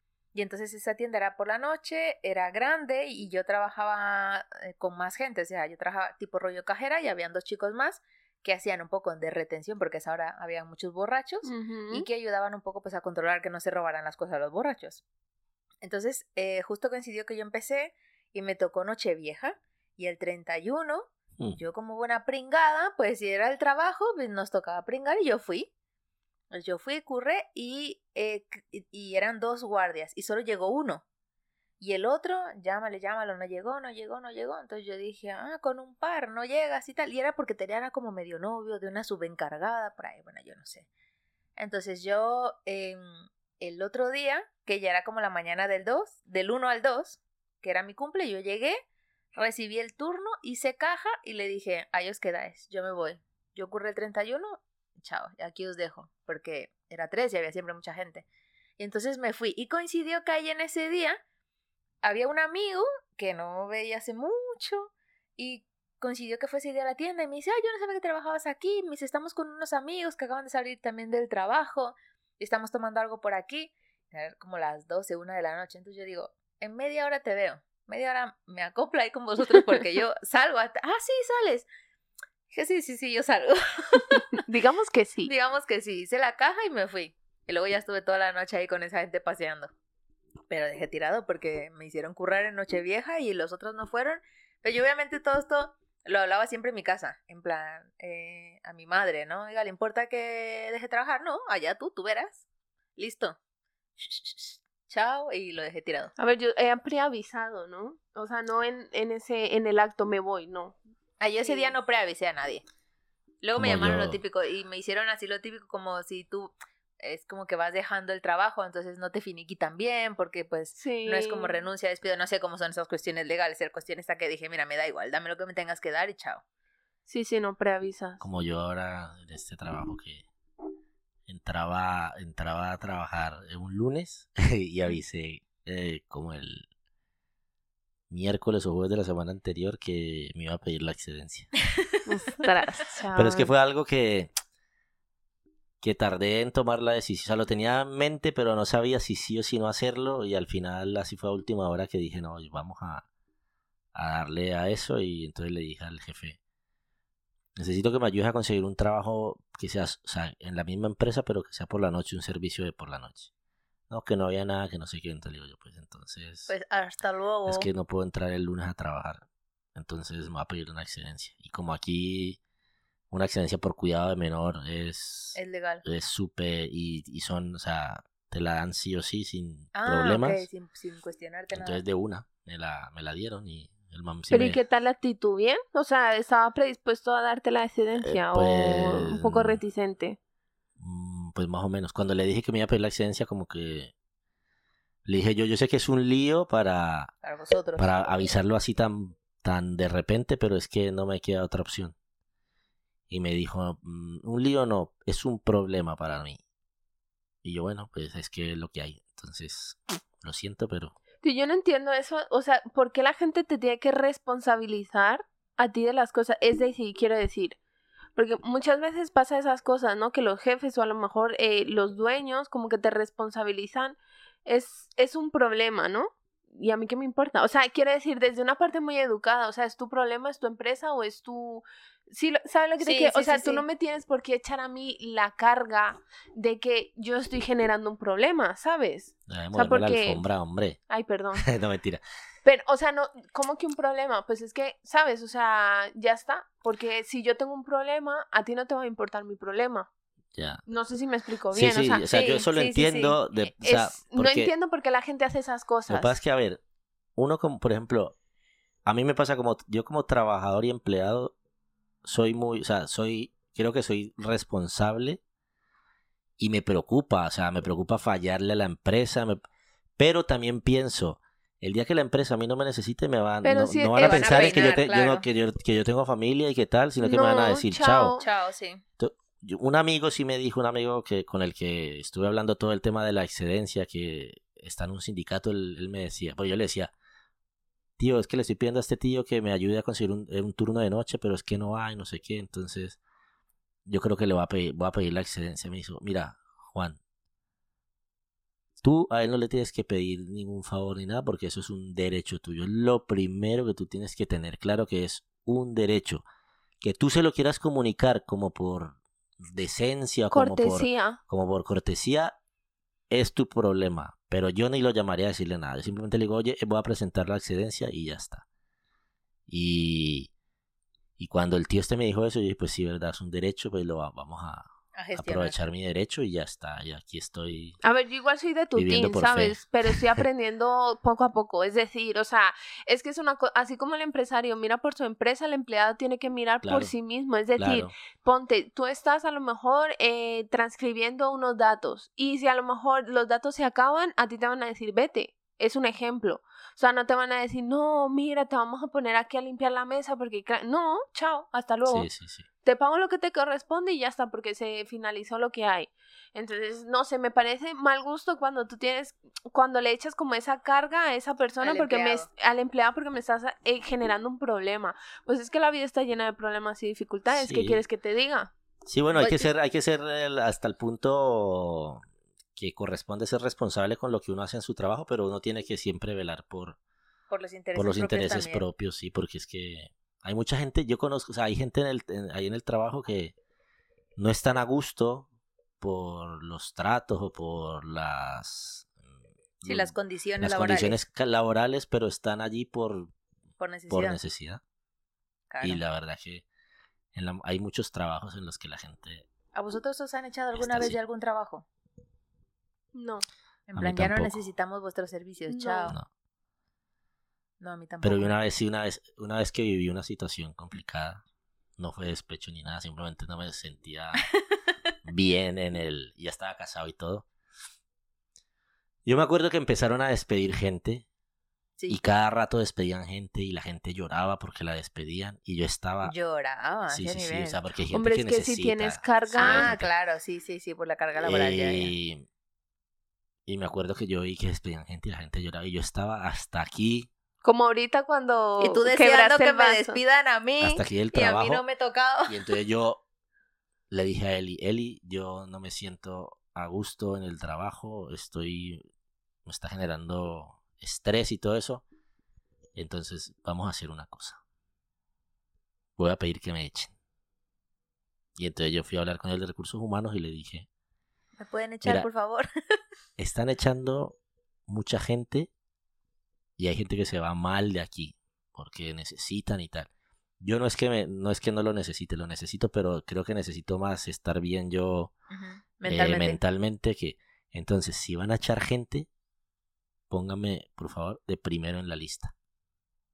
Y entonces esa tienda era por la noche, era grande y yo trabajaba eh, con más gente, o sea, yo trabajaba tipo rollo cajera y habían dos chicos más que hacían un poco de retención porque a esa hora había muchos borrachos y que ayudaban un poco pues a controlar que no se robaran las cosas a los borrachos. Entonces, eh, justo coincidió que yo empecé y me tocó Nochevieja y el 31, Mm. yo como buena pringada, pues si era el trabajo, pues nos tocaba pringar y yo fui. Pues yo fui, curré y, eh, y- y eran dos guardias y solo llegó uno. Y el otro, llámale, llámalo, no llegó, no llegó, no llegó. Entonces yo dije, ah, con un par, no llegas y tal. Y era porque tenía como medio novio de una subencargada por ahí, bueno, yo no sé. Entonces yo, em, el otro día, que ya era como la mañana del 2, del 1 al 2, que era mi cumple, yo llegué, recibí el turno, hice caja y le dije, ahí os quedáis, yo me voy. Yo ocurre el 31, chao, aquí os dejo, porque era 3 y había siempre mucha gente. Y entonces me fui y coincidió que ahí en ese día había un amigo que no veía hace mucho y coincidió que fue ese día a la tienda y me dice, ah, yo no sabía que trabajabas aquí, me dice, estamos con unos amigos que acaban de salir también del trabajo y estamos tomando algo por aquí. Era como las 12, una de la noche, entonces yo digo, en media hora te veo, media hora me acopla ahí con vosotros porque yo salgo, hasta- ah, sí, sales. Dije, sí, sí, sí, yo salgo. Digamos que sí. Digamos que sí, hice la caja y me fui. Y luego ya estuve toda la noche ahí con esa gente paseando. Pero dejé tirado porque me hicieron currar en Nochevieja y los otros no fueron. Pero yo obviamente todo esto lo hablaba siempre en mi casa, en plan, eh, a mi madre, ¿no? Oiga, ¿le importa que deje trabajar? No, allá tú, tú verás. Listo. Chao, y lo dejé tirado. A ver, yo he preavisado, ¿no? O sea, no en, en ese, en el acto me voy, no. Ah, yo ese Sí. día no preavisé a nadie. Luego me Como llamaron yo. lo típico y me hicieron así lo típico como si tú es como que vas dejando el trabajo, entonces no te finiquitan bien porque pues Sí. no es como renuncia, despido, no sé cómo son esas cuestiones legales, el cuestión está que dije, mira, me da igual, dame lo que me tengas que dar y chao. Sí, sí, no preavisas. Como yo ahora en este trabajo que entraba, entraba a trabajar un lunes y avisé eh, como el miércoles o jueves de la semana anterior que me iba a pedir la excedencia. Pero es que fue algo que, que tardé en tomar la decisión. O sea, lo tenía en mente, pero no sabía si sí o si no hacerlo. Y al final, así fue a última hora que dije, no, vamos a, a darle a eso. Y entonces le dije al jefe, necesito que me ayudes a conseguir un trabajo que sea, o sea, en la misma empresa, pero que sea por la noche, un servicio de por la noche. No, que no había nada, que no sé qué. Entonces digo yo, pues entonces... Pues hasta luego. Es que no puedo entrar el lunes a trabajar. Entonces me va a pedir una excedencia. Y como aquí una excedencia por cuidado de menor es Es legal. es súper y, y son, o sea, te la dan sí o sí sin Ah, problemas. ok, sin, sin cuestionarte nada. Entonces de una me la, me la dieron y el mam sí Pero me- ¿y qué tal la actitud? ¿Bien? O sea, ¿estaba predispuesto a darte la excedencia o un pues, poco reticente? Mm, Pues más o menos. Cuando le dije que me iba a pedir la excedencia, como que le dije yo, yo sé que es un lío para, Para vosotros. para avisarlo así tan, tan de repente, pero es que no me queda otra opción. Y me dijo, "Mm, un lío no, es un problema para mí. Y yo, bueno, pues es que es lo que hay. Entonces, lo siento, pero Sí, Yo no entiendo eso, o sea, ¿por qué la gente te tiene que responsabilizar a ti de las cosas? Es decir, quiero decir, porque muchas veces pasa esas cosas, ¿no? Que los jefes o a lo mejor eh, los dueños como que te responsabilizan, es, es un problema, ¿no? Y a mí qué me importa. O sea, quiero decir, desde una parte muy educada, o sea, ¿es tu problema, es tu empresa o es tu... Sí, lo- ¿sabes lo que te Sí, quiero? o sí, sea, sí, tú sí. no me tienes por qué echar a mí la carga de que yo estoy generando un problema, ¿sabes? eh, sea, moverme la porque- alfombra, hombre. Ay, perdón. no mentira. Pero, o sea, no, ¿cómo que un problema? Pues es que, ¿sabes? O sea, ya está. Porque si yo tengo un problema, a ti no te va a importar mi problema. Ya. No sé si me explico Sí, bien. sí, o sea, yo sí, lo sí, sí, sí. entiendo. De, o no porque entiendo por qué la gente hace esas Lo cosas. que pasa es que, a ver, uno como, por ejemplo, a mí me pasa como, yo como trabajador y empleado, soy muy, o sea, soy, creo que soy responsable y me preocupa, o sea, me preocupa fallarle a la empresa, me- pero también pienso, el día que la empresa a mí no me necesite, me van, no, sí, no eh, van a van a pensar en que yo, peinar, te- yo no- claro. que, yo, que yo tengo familia y qué tal, sino que me van a No, decir, chao. chao. Chao, sí. Yo- un amigo sí me dijo, un amigo que con el que estuve hablando todo el tema de la excedencia, que está en un sindicato, él, él me decía, pues yo le decía, tío, es que le estoy pidiendo a este tío que me ayude a conseguir un, eh, un turno de noche, pero es que no hay, no sé qué, entonces yo creo que le voy a pedir, voy a pedir la excedencia. Me dijo, mira, Juan, tú a él no le tienes que pedir ningún favor ni nada porque eso es un derecho tuyo. Es lo primero que tú tienes que tener claro que es un derecho. Que tú se lo quieras comunicar como por decencia, como por, como por cortesía, es tu problema. Pero yo ni lo llamaría a decirle nada. Yo simplemente le digo, oye, voy a presentar la excedencia y ya está. Y, y cuando el tío este me dijo eso, yo dije, pues sí, verdad, es un derecho, pues lo va- vamos a. aprovechar mi derecho y ya está. Y aquí estoy. A ver, yo igual soy de tu team, por fe. ¿sabes? Pero estoy aprendiendo poco a poco. Es decir, o sea, es que es una cosa, así como el empresario mira por su empresa, el empleado tiene que mirar Claro, por sí mismo. Es decir, Claro, ponte, tú estás a lo mejor eh, transcribiendo unos datos y si a lo mejor los datos se acaban, a ti te van a decir, vete. Es un ejemplo. O sea, no te van a decir, no, mira, te vamos a poner aquí a limpiar la mesa porque... cla-". No, chao, hasta luego. sí, sí, sí. Te pago lo que te corresponde y ya está, porque se finalizó lo que hay. Entonces, no sé, me parece mal gusto cuando tú tienes, cuando le echas como esa carga a esa persona Al porque me, empleado. es- al empleado porque me estás eh, generando un problema. Pues es que la vida está llena de problemas y dificultades. ¿Qué quieres que te diga? Sí, bueno, hay Oye. que ser, hay que ser el- hasta el punto que corresponde ser responsable con lo que uno hace en su trabajo, pero uno tiene que siempre velar por, Por los intereses, por los propios intereses también. propios, sí, porque es que hay mucha gente, yo conozco, o sea, hay gente en el, en- ahí en el trabajo que no están a gusto por los tratos o por las Sí, las condiciones las laborales. condiciones laborales, pero están allí por, por necesidad. por necesidad. Claro. Y la verdad que en la- hay muchos trabajos en los que la gente ¿A vosotros os han echado alguna vez sí. de algún trabajo? No. En plan, ya no necesitamos vuestros servicios, No. chao. no. No, a mí tampoco. Pero una vez sí, una vez, una vez que viví una situación complicada, no fue despecho ni nada, simplemente no me sentía bien en el, ya estaba casado y todo. Yo me acuerdo que empezaron a despedir gente Sí. y cada rato despedían gente y la gente lloraba porque la despedían y yo estaba... Lloraba, sí, sí, ese sí, nivel. o sea, porque hay gente Hombre, que es que si necesita, tienes sí, carga- Ah, claro, sí, sí, sí, por la carga laboral. ya, ya. Eh, Y me acuerdo que yo vi que despedían gente y la gente lloraba y yo estaba hasta aquí Como ahorita cuando Y tú deseando que me despidan a mí. Hasta aquí el y a mí trabajo. no me tocaba. Y entonces yo le dije a Eli, Eli, yo no me siento a gusto en el trabajo, estoy, me está generando estrés y todo eso. Entonces vamos a hacer una cosa. Voy a pedir que me echen. Y entonces yo fui a hablar con el de recursos humanos y le dije, ¿Me pueden echar, Mira, por favor? están echando mucha gente y hay gente que se va mal de aquí porque necesitan y tal. Yo no es que me, no es que no lo necesite, lo necesito, pero creo que necesito más estar bien yo eh, Mentalmente. mentalmente que entonces si van a echar gente, póngame por favor de primero en la lista.